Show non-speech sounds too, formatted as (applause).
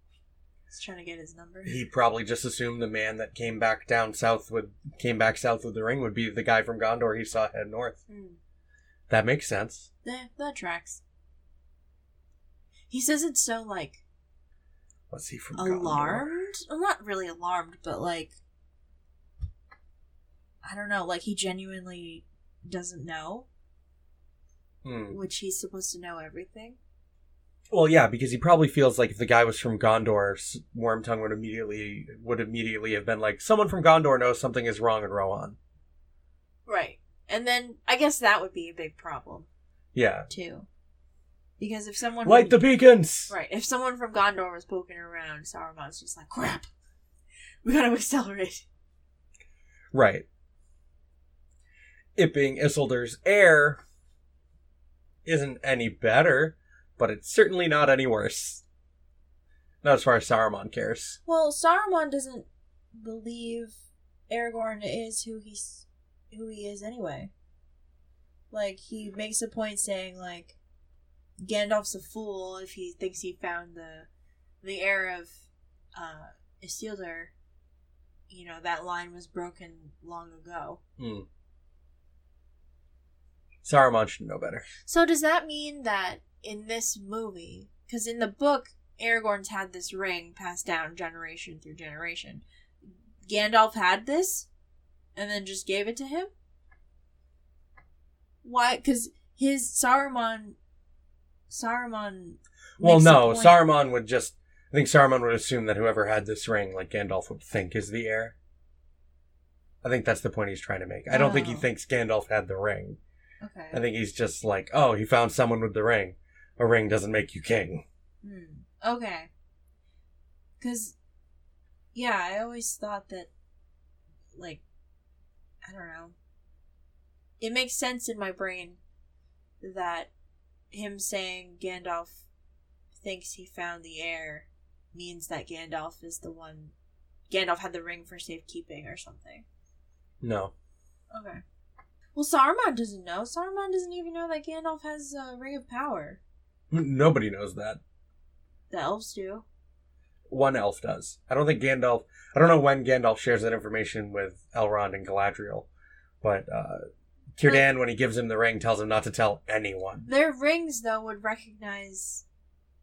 He's trying to get his number. He probably just assumed the man that came back down south would came back south with the ring would be the guy from Gondor he saw head north. Hmm. That makes sense. That that tracks. He says it's so like Was he from Gondor? alarmed. Well, not really alarmed, but like I don't know. Like he genuinely doesn't know, Hmm. which he's supposed to know everything. Well, yeah, because he probably feels like if the guy was from Gondor, S- Wormtongue would immediately would immediately have been like, "Someone from Gondor knows something is wrong in Rohan." Right. And then I guess that would be a big problem Yeah, too, because if someone light the from, beacons. right, if someone from Gondor was poking around, Saruman's just like crap. We gotta accelerate. Right. it being Isildur's heir isn't any better, but it's certainly not any worse. Not as far as Saruman cares. Well, Saruman doesn't believe Aragorn is who he's who he is anyway. Like he makes a point saying like Gandalf's a fool if he thinks he found the the heir of uh, Isildur. You know that line was broken long ago. Hmm. Saruman should know better. So does that mean that in this movie, because in the book, Aragorn's had this ring passed down generation through generation. Gandalf had this, and then just gave it to him. Why? Because his Saruman, Saruman. Well, makes a no, point- Saruman would just. I think Saruman would assume that whoever had this ring, like Gandalf would think, is the heir. I think that's the point he's trying to make. I don't think he Oh. thinks Gandalf had the ring. Okay. I think he's just like, oh, he found someone with the ring. A ring doesn't make you king. Hmm. Okay. Because, yeah, I always thought that, like, I don't know. It makes sense in my brain that him saying Gandalf thinks he found the heir means that Gandalf is the one. Gandalf had the ring for safekeeping or something. No. (laughs) Okay. Well, Saruman doesn't know. Saruman doesn't even know that Gandalf has a ring of power. Nobody knows that. The elves do. One elf does. I don't think Gandalf. I don't know when Gandalf shares that information with Elrond and Galadriel, but uh, Círdan, when he gives him the ring, tells him not to tell anyone. Their rings, though, would recognize